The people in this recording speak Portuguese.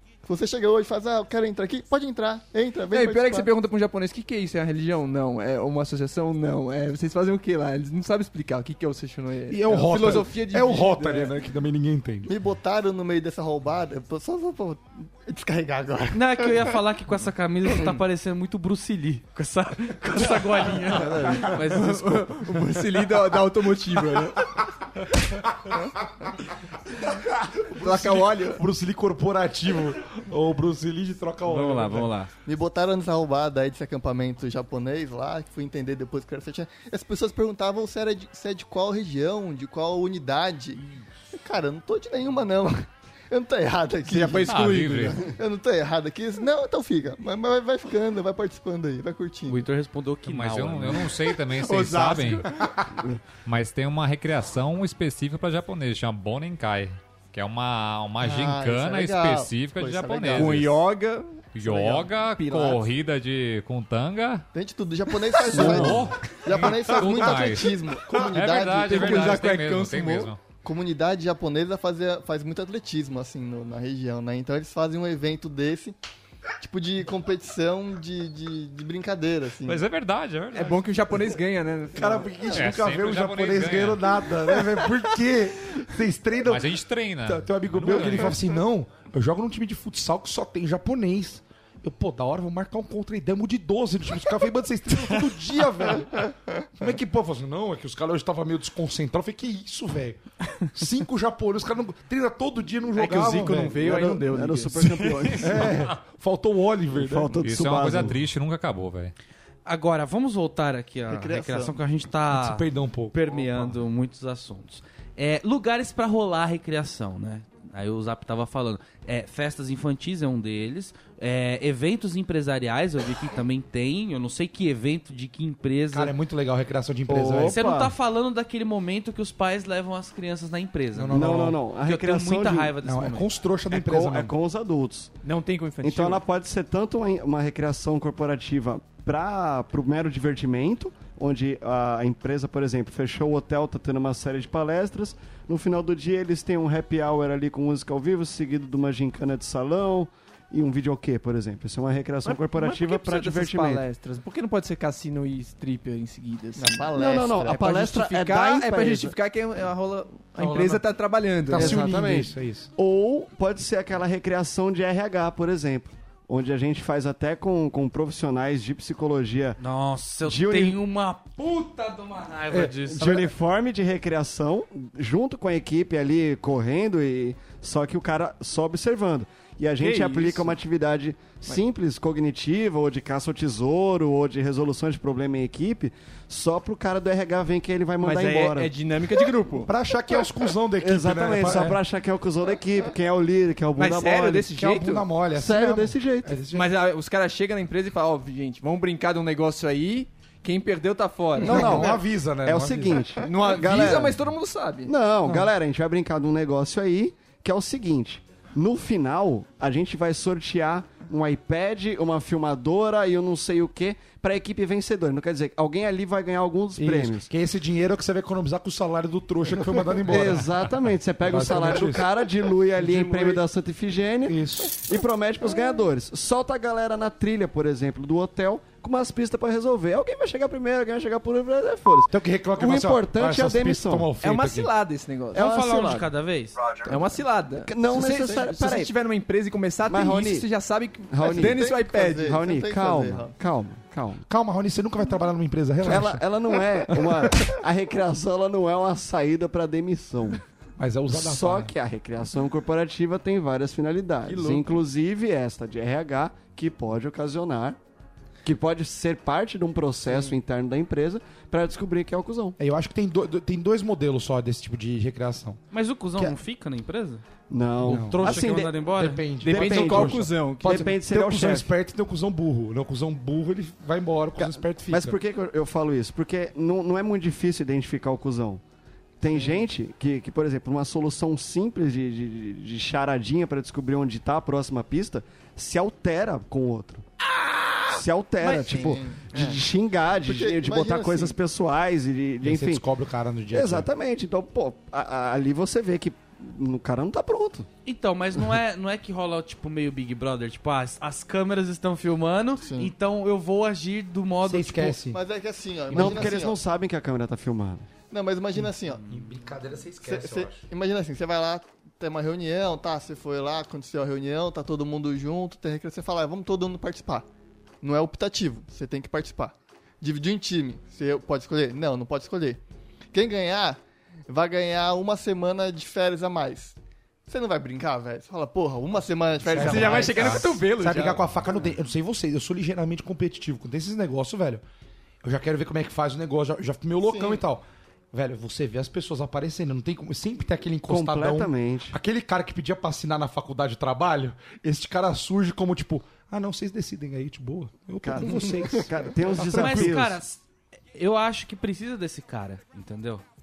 Você chega hoje e faz, ah, eu quero entrar aqui, pode entrar, entra, vem Não, e pior é que você participar. pergunta pra um japonês, o que, que é isso? É uma religião? Não. É uma associação? Não. É, vocês fazem o que lá? Eles não sabem explicar o que, que é o Seishonoe. E é o Rotary. Filosofia de É o vida, Rotary, né? né? Que também ninguém entende. Me botaram no meio dessa roubada, eu tô- só vou, vou descarregar agora. Não, é que eu ia falar que com essa camisa você tá parecendo muito Bruce Lee, com essa, com essa golinha. Mas desculpa. O Bruce Lee da, da automotiva, né? Troca óleo. Bruce Lee corporativo. Ou Bruce Lee de troca óleo. Vamos lá, né, vamos lá. Me botaram nessa roubada aí desse acampamento japonês lá, que fui entender depois que era sete As pessoas perguntavam se, era de, se é de qual região, de qual unidade. Cara, eu não tô de nenhuma, não. Eu não tô errado aqui. Você já foi Ah, excluído. livre. Eu não tô errado aqui. Não, então fica. Mas, mas vai ficando, vai participando aí, vai curtindo. O Heitor respondeu que Mas não. eu, não- né? eu não sei também, vocês Osasco. sabem. Mas tem uma recreação específica pra japonês, chama Bonenkai. Que é uma, uma gincana Ah, isso é legal. específica Pô, de isso é legal. japoneses. Com é yoga. Yoga, Pilates. corrida de com tanga. Tem de tudo. O japonês faz, faz, Sumô. o japonês faz Tudo muito mais. atletismo. É Comunidade. verdade, é tem- que usar verdade. Tem cuecão mesmo, tem sumô. mesmo. comunidade japonesa fazia, faz muito atletismo, assim, no- na região, né? Então eles fazem um evento desse, tipo de competição de, de, de brincadeira, assim. Mas é verdade, é É verdade. bom que o japonês ganha, né? no final. Cara, por que a gente É, nunca sempre vê o um japonês japonês ganha. ganhando nada, né, velho? Por quê? Vocês Então, treinam. Mas a gente treina. Tem- Tem um amigo Não meu é. que ele fala assim: não, eu jogo num time de futsal que só tem japonês. Eu, pô, da hora, vou marcar um contra e demo de 12 no time. Os caras falam, mano, vocês treinam todo dia, velho. Como é que, pô, eu falo assim, não, é que os caras hoje estavam meio desconcentrados. Eu falei, que isso, velho? Cinco japoneses, os caras não treinam todo dia, não é que o jogavam, Zico não velho. veio, aí não deu. Era ninguém. o super campeão. É, faltou o Oliver, né? Falta de Isso é uma coisa Tsubasa. triste, nunca acabou, velho. Agora, vamos voltar aqui à Recreação. recreação, que a gente tá Se perdeu um pouco. permeando muitos assuntos. É, lugares pra rolar a recreação, né? Aí o Zap tava falando. É, festas infantis é um deles. É, eventos empresariais, eu vi que também tem. Eu não sei que evento de que empresa. Cara, é muito legal a recreação de empresa. Ô, velho. Você não Opa. tá falando daquele momento que os pais levam as crianças na empresa. né? Não, não, não. A Porque eu tenho recreação muita de- raiva desse Não, é momento. com os trouxas da É empresa, com, é mesmo. com os adultos. Não tem com infantil. Então ela pode ser tanto uma, uma recreação corporativa para o mero divertimento, onde a empresa, por exemplo, fechou o hotel, está tendo uma série de palestras. No final do dia eles têm um happy hour ali com música ao vivo, seguido de uma gincana de salão e um videokê, por exemplo. Isso é uma recreação corporativa para é divertimento. palestras? Por que não pode ser cassino e strip em seguida? assim? Na palestra. Não, não, não. A pra palestra é justificar- da É empresa. pra justificar que a, rola- a rola empresa na- tá trabalhando. Tá né? se unindo, Exatamente. isso, é isso. Ou pode ser aquela recreação de RH, por exemplo, onde a gente faz até com, com profissionais de psicologia Nossa, eu De uni- tenho uma puta de uma É. raiva disso. de uniforme de recreação, junto com a equipe ali correndo e só que o cara só observando. E a gente Que aplica isso? uma atividade simples, cognitiva, ou de caça ao tesouro, ou de resolução de problema em equipe, só pro cara do RH ver que ele vai Mas mandar aí embora. é, é dinâmica de grupo. Pra achar que é os cuzão da equipe, Exatamente, né? só pra achar quem é o cuzão da equipe, quem é o líder, quem é o bunda Mas sério, mole. desse Que é o jeito? bunda mole. é assim Sério, mesmo. desse jeito. É desse jeito. Mas ah, os caras chegam na empresa e falam, ó, gente, vamos brincar de um negócio aí, quem perdeu tá fora. Não, não, não avisa, né? É Não o avisa. seguinte. Não avisa, Galera. mas todo mundo sabe. Não, galera, a gente vai brincar de um negócio aí que é o seguinte: no final, a gente vai sortear um iPad, uma filmadora e eu não sei o que pra equipe vencedora. Não quer dizer que alguém ali vai ganhar alguns Isso, prêmios. Que esse dinheiro é que você vai economizar com o salário do trouxa que foi mandado embora. Exatamente, você pega o Basicamente salário do isso. cara, dilui ali em Dilui. prêmio da Santa Ifigênia Isso. e promete pros ganhadores. Solta a galera na trilha, por exemplo, do hotel, com umas pistas pra resolver. Alguém vai chegar primeiro, alguém vai chegar por último, é foda-se. Então que reclama que O fala assim, ó, importante vai, é a essas pistas demissão. tão mal É feitas uma aqui. cilada esse negócio. É Vamos uma falar um de cilada. cada vez? É uma cilada. Não se você- necessário- Se você peraí. estiver numa empresa e começar a ter Mas, Raoni, isso, você já sabe que Raoni, dane tem seu que iPad. fazer. Raoni, Você tem que fazer, calma, Raoni. calma, calma. Calma, Rony, você nunca vai trabalhar numa empresa, relaxa. Ela, ela não é uma. A recreação ela não é uma saída para demissão. Mas é usada Só que a recreação corporativa tem várias finalidades, inclusive esta de RH, que pode ocasionar, que pode ser parte de um processo interno da empresa para descobrir que é o cuzão. Eu acho que tem, do- do- tem dois modelos só desse tipo de recreação. Mas o cuzão Que- não fica na empresa? Não. O trouxa Assim, que é de- mandado embora? Depende. Depende, Depende, de qual poxa. cuzão. que- Pode- Depende se tem ele o é o cuzão chefe. esperto e tem o cuzão burro. Não, o cuzão burro ele vai embora, o cuzão esperto fica. Mas por que, que eu- eu falo isso? Porque não, não é muito difícil identificar o cuzão. Tem gente que, que, por exemplo, uma solução simples de, de- de- de charadinha para descobrir onde tá a próxima pista se altera com o outro. Se altera, Mas- tipo, Sim. de, de xingar, de, Porque de imagina botar assim- coisas pessoais, e de, de- Aí Você né? enfim. descobre o cara no dia a dia. Exatamente. Então, pô, a- a- ali você vê que o cara não tá pronto. Então, mas não é, não é que rola, tipo, meio Big Brother, tipo, ah, as, as câmeras estão filmando, Sim. então eu vou agir do modo, Você tipo, esquece. Mas é que assim, ó. não, imagina porque eles assim, ó. não sabem que a câmera tá filmando. Não, mas imagina assim, ó. Em brincadeira você Cê- cê- imagina assim, você vai lá, tem uma reunião, tá? Você foi lá, aconteceu a reunião, tá todo mundo junto, tem recreio, você fala, "Ah, vamos todo mundo participar. Não é optativo, você tem que participar. Dividiu em time, você pode escolher? Não, não pode escolher. Quem ganhar, vai ganhar uma semana de férias a mais. Você não vai brincar, velho? Você fala, porra, uma semana de férias a Você mais. já vai chegar no cotovelo. Sabe já. ligar com a faca no dente. Eu não sei vocês, eu sou ligeiramente competitivo. Quando tem esses negócios, velho, eu já quero ver como é que faz o negócio, já, já fico meio loucão Sim. e tal. Velho, você vê as pessoas aparecendo, não tem como. Sempre tem aquele encostadão. Completamente. Aquele cara que pedia pra assinar na faculdade de trabalho, este cara surge como tipo, ah não, vocês decidem aí, de boa. Eu tô Cara, com vocês. Cara, tem uns desafios. Mas, cara, eu acho que precisa desse cara, entendeu?